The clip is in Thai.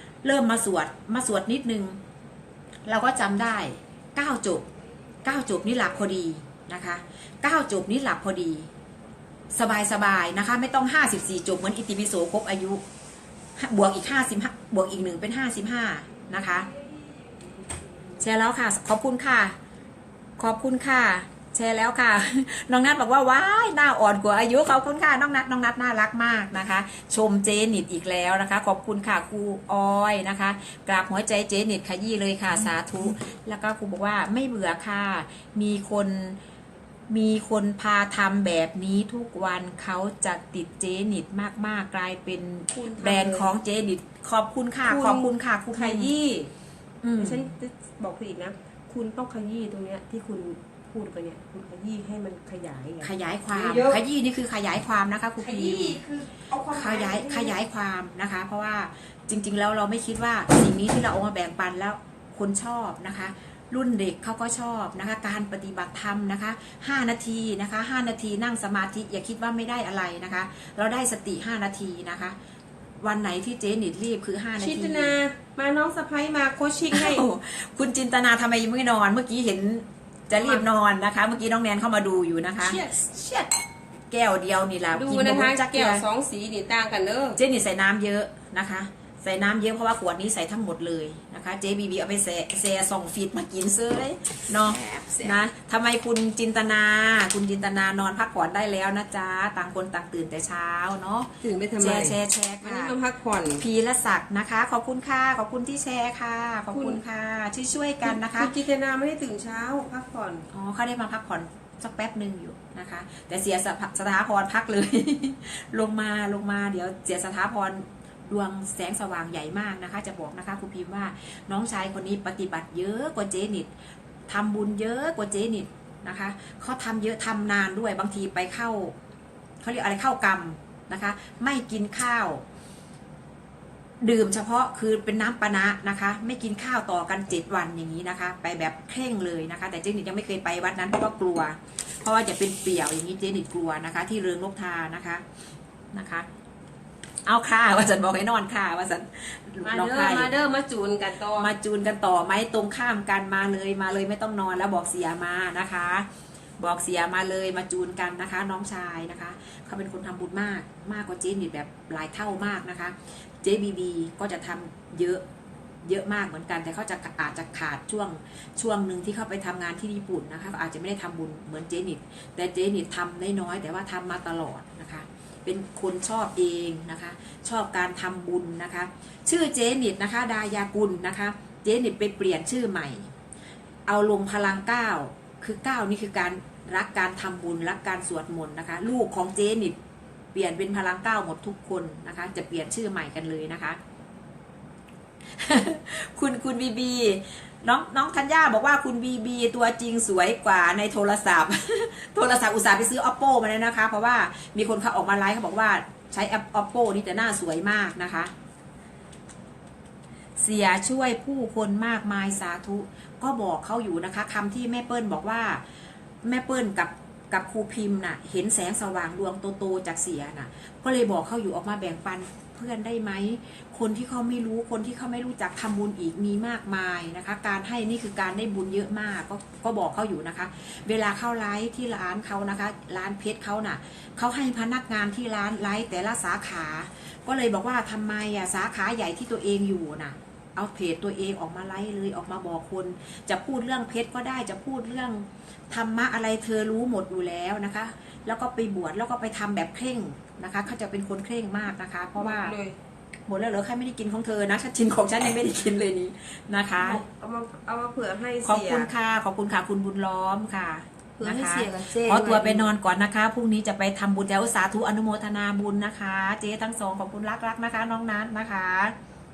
เริ่มมาสวดมาสวดนิดนึง เราก็จำได้เก้าจบเก้าจบนี่หลับพอดีนะคะเก้าจบนี่หลับพอดี สบายสบายๆนะคะ ไม่ต้องห้าสิบสี่จบเหมือนอิติปิโสครบอายุ บวกอีกห้าสิบบวกอีกหนึ่งเป็นห้าสิบห้านะคะแชร์แล้วค่ะ ขอบคุณค่ะ ขอบคุณค่ะ แชร์แล้วค่ะ น้องนัทบอกว่าว้ายหน้าอ่อนกว่าอายุขอบคุณค่ะน้องนัทน้องนัทน่ารักมากนะคะ ชมเจนิดอีกแล้วนะคะ ขอบคุณค่ะครูออยนะคะกราบหัวใจเจนิดขยี้เลยค่ะสาธุ แล้วก็ครูบอกว่าไม่เบื่อค่ะ มีคนมีคนพาทำแบบนี้ทุกวันเขาจะติดเจนิดมากๆกลายเป็นคุณทำแบรนด์ของเจนิดขอบคุณค่ะคุณขอบคุณค่ะครูขยี้อืมฉันจะบอกคุณอีกนะ คุณต้องขยี้ตรงเนี้ยที่คุณ พูดไปเนี่ยคุณขยี้ให้มันขยายไงขยายความเยอะ ขยี้นี่คือขยายความนะคะครูขพียี้คือเอาความหขยายขยายความนะคะ เพราะว่าจริง ๆ แล้วเราไม่คิดว่าสิ่งนี้ที่เราเอามาแบ่งปันแล้วคนชอบนะคะ รุ่นเด็กเขาก็ชอบนะคะ การปฏิบัติธรรมนะคะ 5 นาทีนะคะ 5 นาทีนั่งสมาธิอย่าคิดว่าไม่ได้อะไรนะคะ เราได้สติ 5 นาทีนะคะ วันไหนที่เจนิดรีบคือ 5 นาชิที ตนา มาน้องสะพ้ยมาโคชชิ่งให้อ้าวคุณจินตนาทำไมยังไม่นอน เมื่อกี้เห็น จะรีบนอนนะคะ เมื่อกี้น้องแนนเข้ามาดูอยู่นะคะ Cheers เชียดแก้วเดียวนี่แหละดูกิบ่นะคะหมจักแก้วเดียสองสีนี่ต่างกันเด้อเจนี่ใส่น้ำเยอะนะคะ ใส่น้ำเยอะเพราะว่าขวดนี้ใส่ทั้งหมดเลยนะคะเจบีบีเอาไปแซ่แซ่ส่องฟีดมากินเซยเนาะนะทำไมคุณจินตนา คุณจินตนานอนพักผ่อนได้แล้วนะจ๊ะต่างคนต่างตื่นแต่เช้าเนาะถึงไปทำแชไมร์แชร์แชร์วันค่ะนี้มาพักผ่อนพีละศักดิ์นะคะ ขอบคุณค่ะขอบคุณที่แชร์ค่ะ ขอบคุณค่ะที่ช่วยกันนะคะณจิตนาไม่ได้ตื่นเช้าพักผ่อนอ๋อเขาได้มาพักผ่อนสักแป๊บหนึ่งอยู่นะคะ แต่เสียสถสถาพรพักเลย ลงมาลงมาเดี๋ยวเสียสถาพร ดวงแสงสว่างใหญ่มากนะคะ จะบอกนะคะครูพิมพ์ว่าน้องชายคนนี้ปฏิบัติเยอะกว่าเจนิดทำบุญเยอะกว่าเจนิดนะคะเขาทำเยอะทำนานด้วยบางทีไปเข้าเขาเรียกอะไรเข้ากรรมนะคะ ไม่กินข้าว ดื่มเฉพาะคือเป็นน้ำปนะนะคะ ไม่กินข้าวต่อกันเจ็ดวันอย่างนี้นะคะ ไปแบบเคร่งเลยนะคะ แต่เจนิดยังไม่เคยไปวัดนั้นเพราะว่ากลัว เพราะว่าจะเป็นเปี่ยวอย่างนี้เจนิดกลัวนะคะ ที่เรืองนกทานะคะนะคะ เอาค่ะว่าสันบอกให้นอนค่ะว่าสันมาน้องเด้อไข่มาเด้อมาจูนกันต่อมาจูนกันต่อไหมตรงข้ามกันมาเลยมาเลยไม่ต้องนอนแล้วบอกเสียมานะคะ บอกเสียมาเลยมาจูนกันนะคะ น้องชายนะคะ เขาเป็นคนทำบุญมาก มากกว่าเจนิดแบบหลายเท่ามากนะคะ เจบีบีก็จะทำเยอะเยอะมากเหมือนกัน แต่เขาจะอาจจะขาดช่วงช่วงหนึ่งที่เขาไปทำงานที่ญี่ปุ่นนะคะเขาอาจจะไม่ได้ทำบุญเหมือนเจนิดแต่เจนิดทำได้น้อยแต่ว่าทำมาตลอดนะคะ เป็นคนชอบเองนะคะ ชอบการทำบุญนะคะ ชื่อเจนิตนะคะ ดายากุลนะคะ เจนิตไปเปลี่ยนชื่อใหม่ เอาลงพลังเก้าคือเก้านี่คือการรักการทำบุญรักการสวดมนต์นะคะ ลูกของเจนิตเปลี่ยนเป็นพลังเก้าหมดทุกคนนะคะ จะเปลี่ยนชื่อใหม่กันเลยนะคะ คุณคุณบีบีน้องน้องธัญญาบอกว่าคุณบีบีตัวจริงสวยกว่าในโทรศัพท์ โทรศัพท์อุตส่าห์ไปซื้อ oppo มาแล้วนะคะ เพราะว่ามีคนเขาออกมาไลฟ์เขาบอกว่าใช้แอป oppo นี่จะหน้าสวยมากนะคะ เสียช่วยผู้คนมากมายสาธุ ก็บอกเขาอยู่นะคะคำที่แม่เปิ้ลบอกว่า แม่เปิ้ลกับกับครูพิมพ์น่ะ เห็นแสงสว่างดวงโตๆจากเสียน่ะ ก็เลยบอกเขาอยู่ออกมาแบ่งปันเพื่อนได้ไหม คนที่เขาไม่รู้คนที่เขาไม่รู้จักทำบุญอีกมีมากมายนะคะ การให้นี่คือการได้บุญเยอะมากก็ก็บอกเขาอยู่นะคะ เวลาเข้าไลฟ์ที่ร้านเขานะคะ ร้านเพชรเขาน่ะเขาให้พนักงานที่ร้านไลฟ์แต่ละสาขา ก็เลยบอกว่าทำไมอะสาขาใหญ่ที่ตัวเองอยู่น่ะเอาเพจตัวเองออกมาไลฟ์เลยออกมาบอกคน จะพูดเรื่องเพชรก็ได้จะพูดเรื่องธรรมะอะไรเธอรู้หมดอยู่แล้วนะคะ แล้วก็ไปบวชแล้วก็ไปทำแบบเคร่งนะคะ เขาจะเป็นคนเคร่งมากนะคะ เพราะว่า หมดแล้วเหรอใครไม่ได้กินของเธอนะฉันชินของฉันยังไม่ได้กินเลยนี้นะคะเอามาเอามาเผื่อให้ขอบเสีย คุณค่ะขอบคุณค่ะคุณบุญล้อมค่ะเผื่อนะให้คะเสียกับเจ๊ขอตัวไปนอนก่อนนะคะพรุ่งนี้จะไปทำบุญแล้วสาธุอนุโมทนาบุญนะคะ เจ๊ทั้งสองขอบคุณรักรักๆนะคะ น้องนัทนะคะ